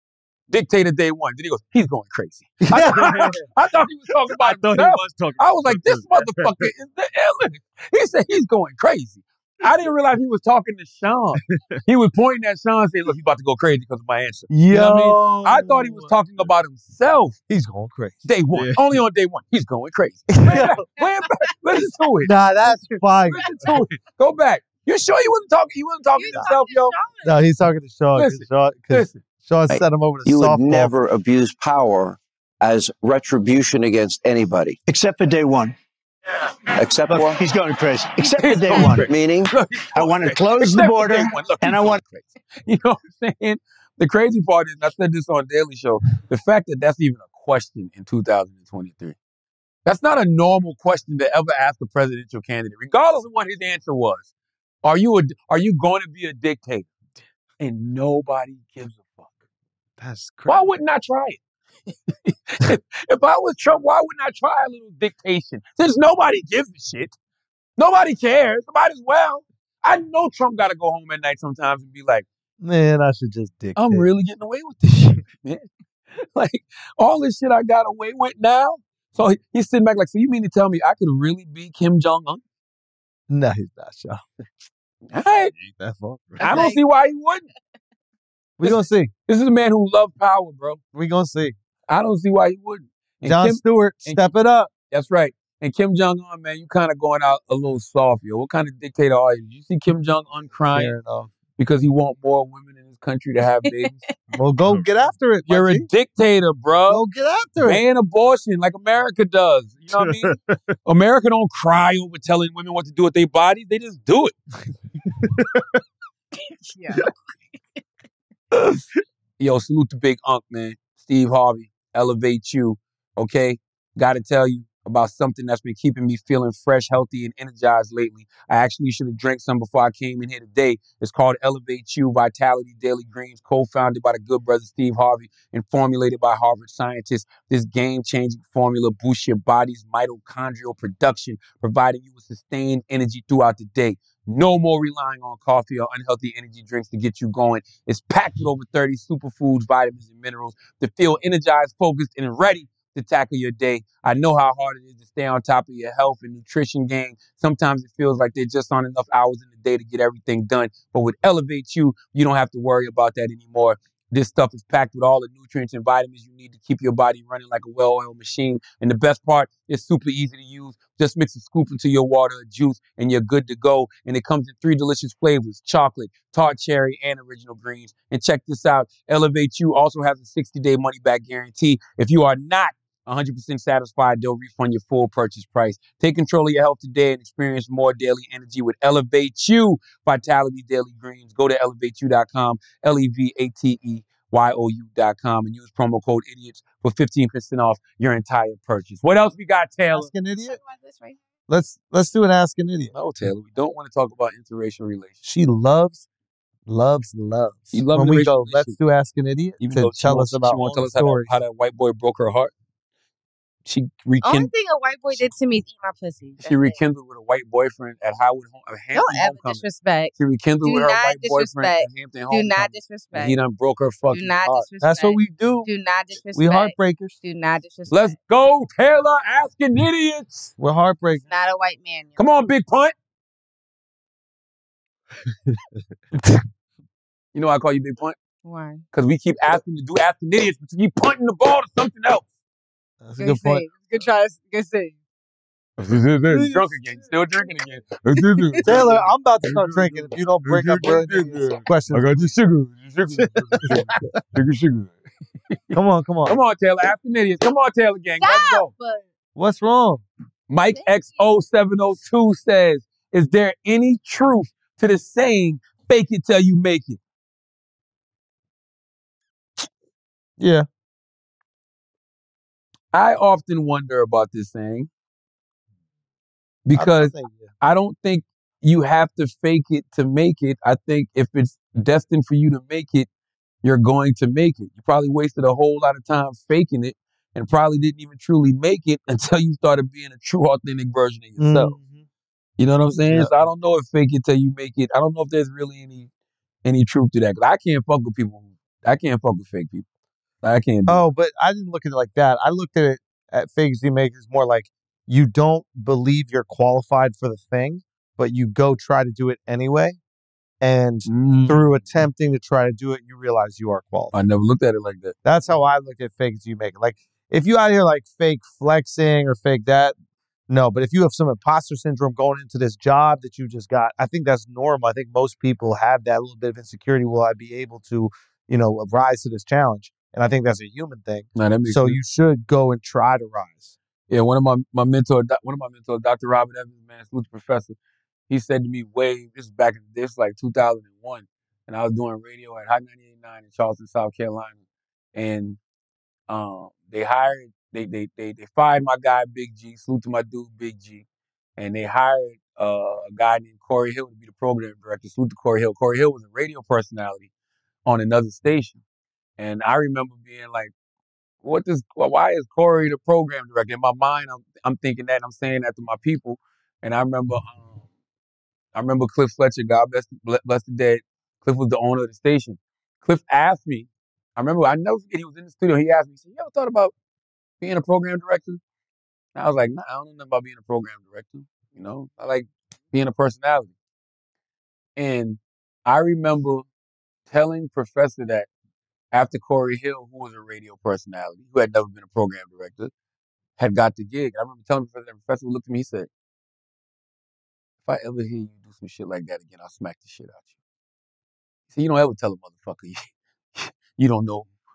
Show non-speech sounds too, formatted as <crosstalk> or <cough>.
dictator day one. Then he goes, he's going <laughs> crazy. I, thought, I thought he was talking about himself. talking. I was like, this motherfucker is the illest. He said he's going crazy. I didn't realize he was talking to Sean. He was pointing at Sean saying, look, he's about to go crazy because of my answer. people? Yo, know what I mean? I thought he was talking about himself He's going crazy. day one. Yeah. Only on day one. He's going crazy. <laughs> Play it back. Play it back. Listen to it. Nah, that's fine. Listen to it. Go back. You sure he wasn't talking? He wasn't talking You to talking himself, yo. shit. No, he's talking to Sean. 'cause Listen, Sean, 'cause Listen, Sean Hey, sent him over to You softball. would never abuse power as retribution against anybody, Except for day one. except Look, what? he's going crazy. Except for He's day going one. crazy. Meaning, Look, he's I going want to crazy. close the Except for border day one. Look, and he's I want- going crazy. <laughs> You know what I'm saying? The crazy part is, and I said this on Daily Show, the fact that that's even a question in 2023. That's not a normal question to ever ask a presidential candidate, regardless of what his answer was. Are you a, are you going to be a dictator? And nobody gives a fuck. That's crazy. Why wouldn't I try it? <laughs> if I was Trump, why wouldn't I try a little dictation? Since nobody gives a shit, nobody cares. Might as well. I know Trump got to go home at night sometimes and be like, Man, I should just dick. "I'm pic. really getting away with this <laughs> shit, man. like all this shit I got away with now." So he- he's sitting back like, "So you mean to tell me I could really be Kim Jong <laughs> Un?" No, he's not, <laughs> Sean. All right, Ain't that far, bro. I don't see why he wouldn't. <laughs> We gonna see. This is a man who loved power, bro. We gonna see. I don't see why he wouldn't. And John Kim- Stewart, and step it up. That's right. And Kim Jong Un, man, you kind of going out a little soft, yo. What kind of dictator are you? You see Kim Jong Un crying Fair enough. because he want more women in his country to have babies. <laughs> Well, go get after it. You're a Mikey. dictator, bro. Go get after <laughs> it. Ban abortion like America does. You know what I mean? America don't cry over telling women what to do with their bodies. They just do it. Yeah. <laughs> Yo, salute the big unk, man. Steve Harvey, elevate you. Okay, gotta tell you, about something that's been keeping me feeling fresh, healthy, and energized lately. I actually should have drank some before I came in here today. It's called Elevate You Vitality Daily Greens, co-founded by the good brother Steve Harvey and formulated by Harvard scientists. This game-changing formula boosts your body's mitochondrial production, providing you with sustained energy throughout the day. No more relying on coffee or unhealthy energy drinks to get you going. It's packed with over 30 superfoods, vitamins, and minerals to feel energized, focused, and ready to tackle your day. I know how hard it is to stay on top of your health and nutrition game. Sometimes it feels like there just aren't enough hours in the day to get everything done. But with Elevate You, you don't have to worry about that anymore. This stuff is packed with all the nutrients and vitamins you need to keep your body running like a well oiled machine. And the best part, it's super easy to use. Just mix a scoop into your water or juice, and you're good to go. And it comes in three delicious flavors chocolate, tart cherry, and original greens. And check this out Elevate You also has a 60 day money back guarantee. If you are not 100% satisfied, they'll refund your full purchase price. Take control of your health today and experience more daily energy with Elevate You Vitality Daily Greens. Go to elevateyou.com, L E V A T E Y O U.com, and use promo code IDIOTS for 15% off your entire purchase. What else we got, Taylor? Ask an idiot. Let's let's do an ask an idiot. No, Taylor, we don't want to talk about interracial relations. She loves, loves, loves. You love when we go, interracial let's do ask an idiot Even to though she tell won't- us about she won't all tell the us how that, stories. how that white boy broke her heart. She Only rekindled, thing a white boy did to me is eat my pussy. That's she it. rekindled with a white boyfriend at Howard Home, uh, Don't Hampton ever Homecoming. disrespect. She rekindled Do with her not white boyfriend at disrespect. Hampton Do Homecoming. not and disrespect. he done broke her Do fucking not heart. disrespect. That's what we do. Do not disrespect. We heartbreakers. Do not disrespect. Let's go, Taylor, asking idiots. We're heartbreakers. not a white man. Come on, big <laughs> punt. you know why I call you big punt? Why? Because we keep asking to do asking idiots, but you keep punting the ball to something else. That's a Good, good point. save. Good try. Good save. Drunk again, still drinking again. Taylor, Taylor, I'm about to start drinking if you don't bring up real questions. got you sugar, sugar, sugar, sugar, sugar. <laughs> Come on, come on. Come on, Taylor, asking idiots. Come on, Taylor gang, let's go. But What's wrong? Mike XO702 says, Is there any truth to the saying, fake it till you make it? Yeah. I often wonder about this saying I, I because think, yeah. I don't think you have to fake it to make it. I think if it's destined for you to make it, you're going to make it. You probably wasted a whole lot of time faking it and probably didn't even truly make it <laughs> until you started being a true, authentic version of yourself. Mhm. You know what I'm saying? Yeah. So I don't know if fake it till you make it. I don't know if there's really any any truth to that. 'Cause I can't fuck with people. who- I can't fuck with fake people. I can't. Do it. Oh, but I didn't look at it like that. I looked at it at fakes you make is more like you don't believe you're qualified for the thing, but you go try to do it anyway. And Mm-hmm. through attempting to try to do it, you realize you are qualified. Mm. I never looked at it like that. That's how I look at fake as you make it. Like if you out here like fake flexing or fake that, no. But if you have some imposter syndrome going into this job that you just got, I think that's normal. I think most people have that little bit of insecurity. Will I be able to, you know, rise to this challenge? And I think that's a human thing. No, that makes So sense. you should go and try to rise. yeah, one of my my mentor, doc- one of my mentors, Dr. Robert Evans, man, salute professor. He said to me, "Way this is back in this like 2001, and I was doing radio at Hot 98.9 in Charleston, South Carolina, and um, they hired they they they they fired my guy Big G. Salute to my dude Big G, and they hired uh, a guy named Corey Hill to be the program director. Salute to Corey Hill. Corey Hill was a radio personality on another station, and I remember being like, "What does? Why is Corey the program director?" In my mind, I'm I'm thinking that and I'm saying that to my people, and I remember um, I remember Cliff Fletcher. God bless ble- bless the dead. Cliff was the owner of the station. Cliff asked me. I remember I never forget. He was in the studio. He asked me, he said, "You ever thought about being a program director?" And I was like, nah, I don't know nothing about being a program director. You know, I like being a personality. And I remember telling Professor that after Corey Hill, who was a radio personality, who had never been a program director, had got the gig. I remember telling Professor, and Professor looked at me, he said, If I ever hear you do some shit like that again, I'll smack the shit out you. He said, You don't ever tell a motherfucker <laughs> you- you don't know